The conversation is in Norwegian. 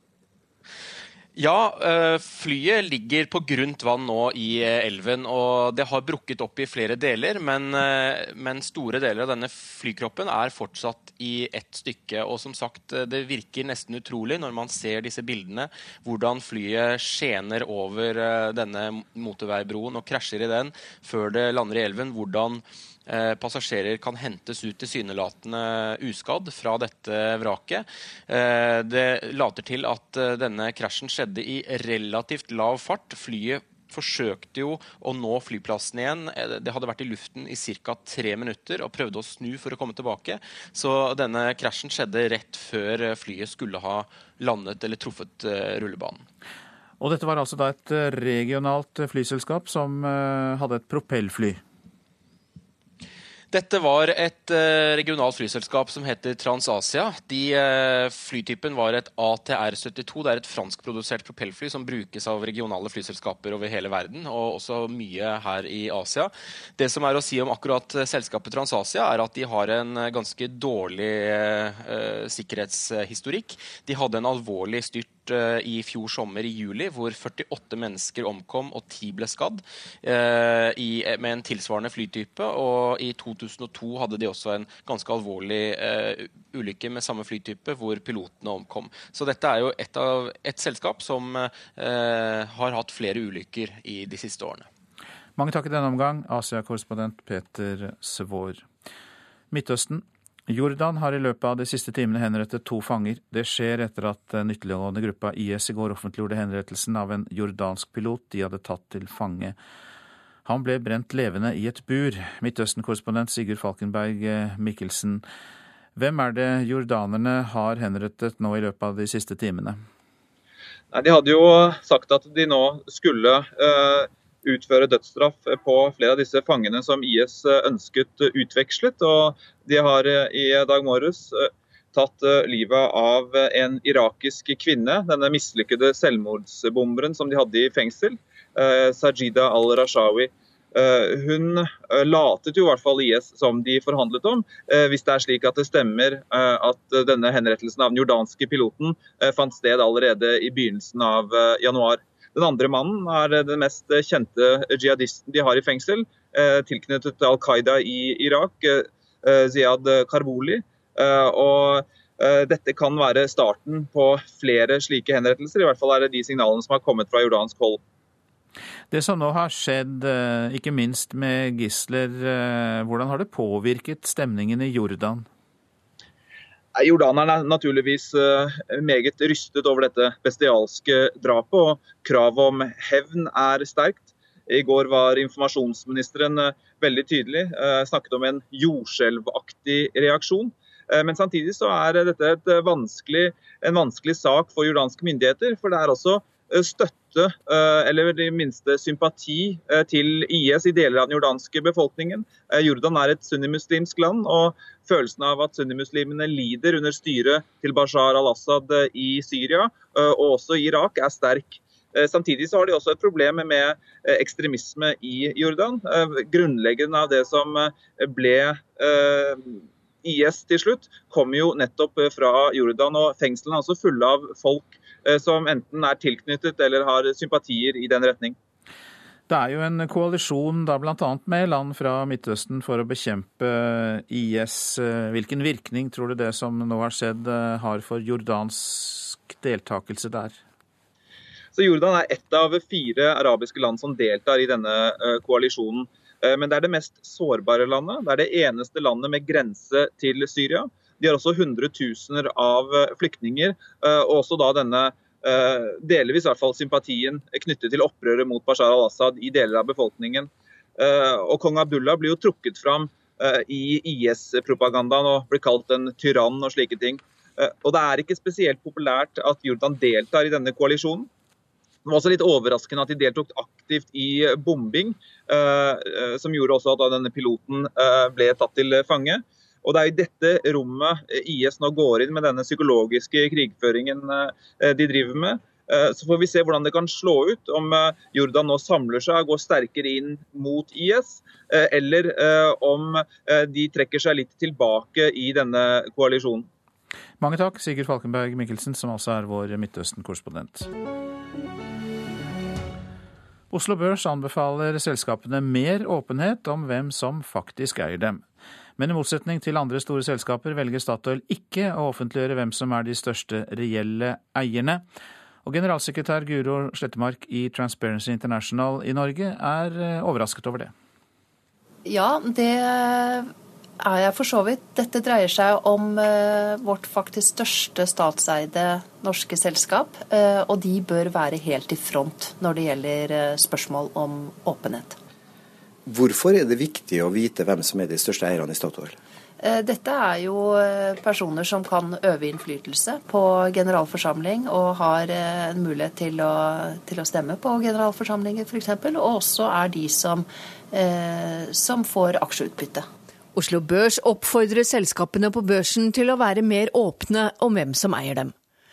Ja, eh, flyet ligger på grunt vann nå i eh, elven, og det har brukket opp i flere deler. Men, eh, men, store deler av denne flykroppen er fortsatt i ett stykke. Og som sagt, det virker nesten utrolig når man ser disse bildene, hvordan flyet skjener over denne motorveibroen og krasjer i den før det lander i elven. hvordan Eh, passasjerer kan hentes ut tilsynelatende uskadd fra dette vraket. Eh, det later til at eh, denne krasjen skjedde i relativt lav fart. Flyet forsøkte jo å nå flyplassen igjen. Det hadde vært i luften i ca. tre minutter og prøvde å snu for å komme tilbake. Så denne krasjen skjedde rett før flyet skulle ha landet eller truffet rullebanen. Og dette var altså da et regionalt flyselskap som hadde et propellfly? Dette var et uh, regionalt flyselskap som heter TransAsia. De, uh, flytypen var et ATR-72. Det er et franskprodusert propellfly som brukes av regionale flyselskaper over hele verden, og også mye her i Asia. Det som er å si om akkurat uh, selskapet TransAsia, er at de har en ganske dårlig sikkerhetshistorikk. De hadde en alvorlig styrt Eh, i fjor sommer, i juli, hvor 48 mennesker omkom og 10 ble skadd eh, i, med en tilsvarende flytype. Og i 2002 hadde de også en ganske alvorlig eh, ulykke med samme flytype, hvor pilotene omkom. Så dette er jo et, av, et selskap som eh, har hatt flere ulykker i de siste årene. Mange takk i denne omgang, Asia-korrespondent Peter Svår. Midtøsten Jordan har i løpet av de siste timene henrettet to fanger. Det skjer etter at den ytterliggående gruppa IS i går offentliggjorde henrettelsen av en jordansk pilot de hadde tatt til fange. Han ble brent levende i et bur. Midtøsten-korrespondent Sigurd Falkenberg eh, Mikkelsen. Hvem er det jordanerne har henrettet nå i løpet av de siste timene? Nei, de hadde jo sagt at de nå skulle uh, utføre dødsstraff på flere av disse fangene som IS eh, ønsket utvekslet. og De har eh, i dag morges eh, tatt livet av en irakisk kvinne, denne mislykkede selvmordsbomberen som de hadde i fengsel, Sajida al-Rashawi. Hun latet jo i hvert fall IS som de forhandlet om, hvis det er slik at det stemmer at denne henrettelsen av den jordanske piloten fant sted allerede i begynnelsen av januar. Den andre mannen er den mest kjente jihadisten de har i fengsel, eh, tilknyttet Al Qaida i Irak, Ziyad Karboli. Eh, og dette kan være starten på flere slike henrettelser. I hvert fall er det de signalene som har kommet fra jordansk hold. Det som nå har skjedd, ikke minst med gisler, hvordan har det påvirket stemningen i Jordan? Jordanerne er naturligvis eh, meget rystet over dette bestialske drapet, og kravet om hevn er sterkt. I går var informasjonsministeren eh, veldig tydelig, eh, snakket om en jordskjelvaktig reaksjon. Men samtidig så er dette vanskelig, en vanskelig sak for jordanske myndigheter. For det er også støtte, eh, eller i minste sympati, eh, til IS i deler av den jordanske befolkningen. Jordan er et sunnimuslimsk land, og følelsen av at sunnimuslimene lider under styret til Bashar al-Assad i Syria, og også i Irak, er sterk. Samtidig så har de også et problem med ekstremisme i Jordan. Grunnleggende av det som ble IS til slutt, kommer jo nettopp fra Jordan. og Fengslene er også fulle av folk Eh, som enten er tilknyttet eller har sympatier i den retning. Det er jo en koalisjon da bl.a. med land fra Midtøsten for å bekjempe IS. Eh, hvilken virkning tror du det som nå har skjedd eh, har for jordansk deltakelse der? Så Jordan er ett av fire arabiske land som deltar i denne koalisjonen. Men det er det mest sårbare landet. Det er det eneste landet med grense til Syria. De har også hundretusener av eh, flyktninger, eh, og også da denne eh, delvis i hvert fall sympatien knyttet til opprøret mot Bashar al-Assad i deler av befolkningen. Og kong Abdullah blir jo trukket fram i IS-propagandaen og blir kalt en tyrann og slike ting. Og det er ikke spesielt populært at Jordan deltar i denne koalisjonen. Det var også litt overraskende at de deltok aktivt i bombing, som gjorde også at denne piloten ble tatt til fange. Og Det er i dette rommet IS nå går inn med denne psykologiske krigføringen eh, de driver med. Eh, så får vi se hvordan det kan slå ut, om eh, Jordan nå samler seg og går sterkere inn mot IS, eller om de trekker seg litt tilbake i denne koalisjonen. Mange takk, Sigurd Falkenberg Mikkelsen, som altså er vår Midtøsten-korrespondent. Oslo Børs anbefaler selskapene mer åpenhet om hvem som faktisk eier dem. Men i motsetning til andre store selskaper velger Statoil ikke å offentliggjøre hvem som er de største reelle eierne. Og generalsekretær Guro Slettemark i Transparency International i Norge er eh, overrasket over det. Ja, det er jeg for så vidt. Dette dreier seg om uh, vårt faktisk største statseide norske selskap. Uh, og de bør være helt i front når det gjelder uh, spørsmål om åpenhet. Hvorfor er det viktig å vite hvem som er de største eierne i Statoil? Eh, dette er jo eh, personer som kan øve innflytelse på generalforsamling og har eh, en mulighet til å, til å stemme på generalforsamlinger f.eks. Og også er de som, eh, som får aksjeutbytte. Oslo Børs oppfordrer selskapene på børsen til å være mer åpne om hvem som eier dem.